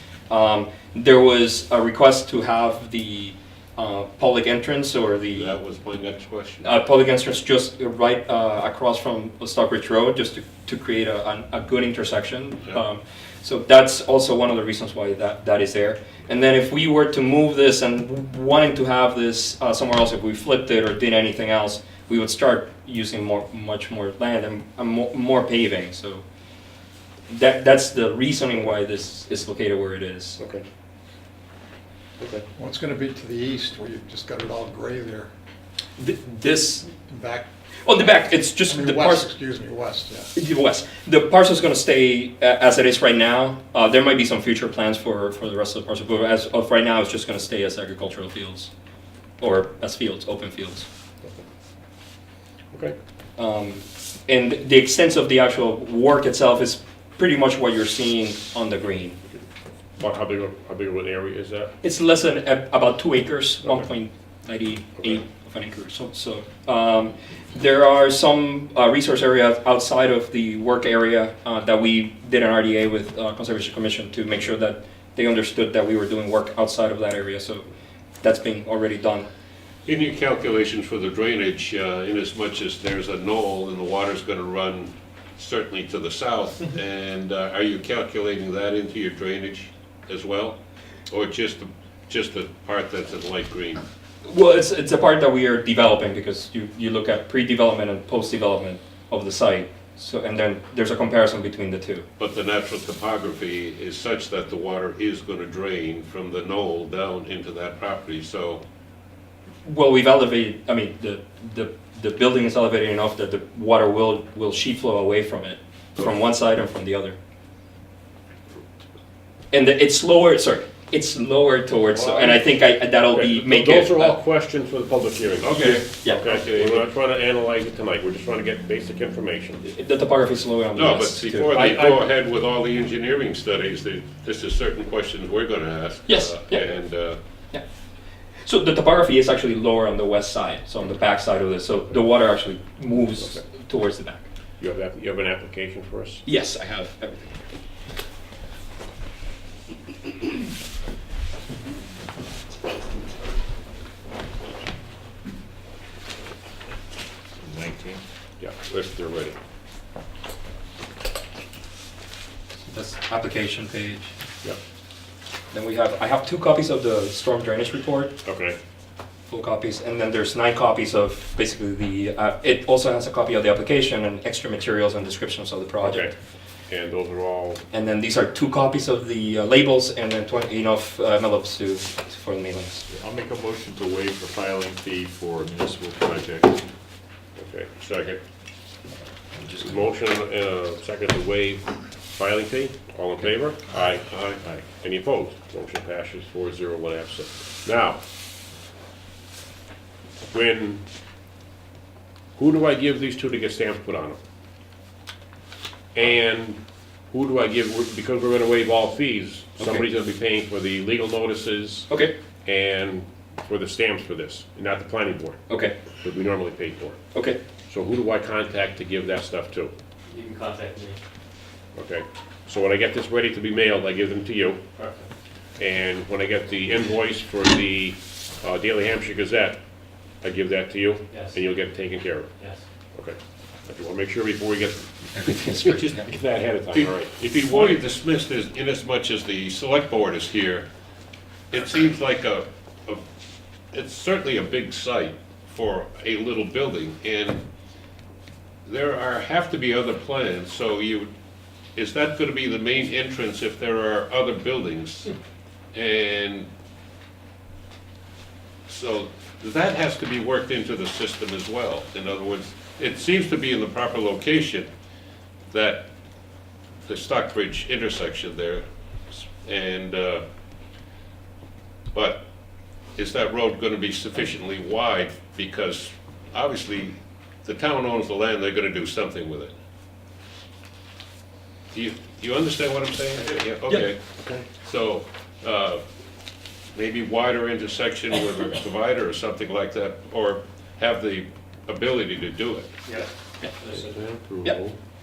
Um, there was a request to have the, uh, public entrance or the. That was my next question. uh, public entrance just right uh, across from Stockbridge Road, just to, to create a, an- a good intersection. Yeah. Um, so that's also one of the reasons why that, that is there. And then if we were to move this and wanting to have this uh, somewhere else, if we flipped it or did anything else, we would start using more, much more land and, and more, more paving. So that, that's the reasoning why this is located where it is. Okay. Okay. Well, it's gonna be to the east, where you've just got it all gray there, Th- this, and back, on the back, it's just I the mean, parcel. west, excuse me, west, yeah. The West. The parcel's gonna stay a- as it is right now. Uh, there might be some future plans for, for the rest of the parcel, but as of right now, it's just gonna stay as agricultural fields. Or as fields, open fields. Okay. Um, and the extent of the actual work itself is pretty much what you're seeing on the green. What, how big, of- how big of an area is that? It's less than a- about two acres, Okay. one point ninety-eight Okay. of an acre. So, so um, there are some uh, resource areas outside of the work area uh, that we did an RDA with uh, Conservation Commission to make sure that they understood that we were doing work outside of that area. So that's being already done. In your calculations for the drainage, uh, inasmuch as there's a knoll and the water's gonna run certainly to the south, and uh, are you calculating that into your drainage as well? Or just, the just the part that's in light green? Well, it's it's a part that we are developing because you you look at pre-development and post-development of the site. So and then there's a comparison between the two. But the natural topography is such that the water is gonna drain from the knoll down into that property, so Well, we've elevated, I mean, the, the, the building is elevated enough that the water will, will sheet flow away from it, from one side and from the other. And the- it's lower, sorry, it's lower towards, and I think I, that'll be, Okay, make Those it. are all questions for the public hearing. Okay. Yeah. Okay, we're not trying to analyze it tonight, we're just trying to get basic information. The topography is lower on the No, but west too. before I- they I- go ahead with all the engineering studies, they- this is certain questions we're going to ask. Yes, uh, yeah. And, uh, Yeah. So the topography is actually lower on the west side, so on the back side of this, so the water actually moves towards the back. You have, app- you have an application for us? Yes, I have everything. Yeah, if they're ready. That's application page. Yep, Then we have, I have two copies of the storm drainage report, okay. full copies, and then there's nine copies of basically the, uh, it also has a copy of the application and extra materials and descriptions of the Okay. project. And those are all, And then these are two copies of the uh, labels and then twenty enough uh, envelopes to, for the mailings. I'll make a motion to waive the filing fee for municipal projects. okay, second. Motion, uh, second to waive filing fee, all in favor? Aye. Aye. Aye. Any opposed? Motion passes four zero, one absent. Now, when, who do I give these to to get stamps put on them? And who do I give, because we're gonna waive all fees, somebody's gonna be paying for the legal notices Okay, and for the stamps for this, not the planning board, okay, that we normally pay for. okay. So who do I contact to give that stuff to? You can contact me. Okay, so when I get this ready to be mailed, I give them to you. And when I get the invoice for the uh, Daily Hampshire Gazette, I give that to you. Yes. And you'll get it taken care of. Yes. Okay. I just want to make sure before we get, Everything's just written. get that ahead of time, all right? if you want to dismiss this, inasmuch as the select board is here, it seems like a, a- it's certainly a big site for a little building, and there are, have to be other plans, so you, is that going to be the main entrance if there are other buildings? And So that has to be worked into the system as well. In other words, it seems to be in the proper location, that, the Stockbridge intersection there, and, uh, but is that road going to be sufficiently wide? Because obviously, the town owns the land, they're going to do something with it. Do you, do you understand what I'm saying? Yeah, okay. So, uh, maybe wider intersection with a divider or something like that, or have the ability to do it. Yeah. Yep.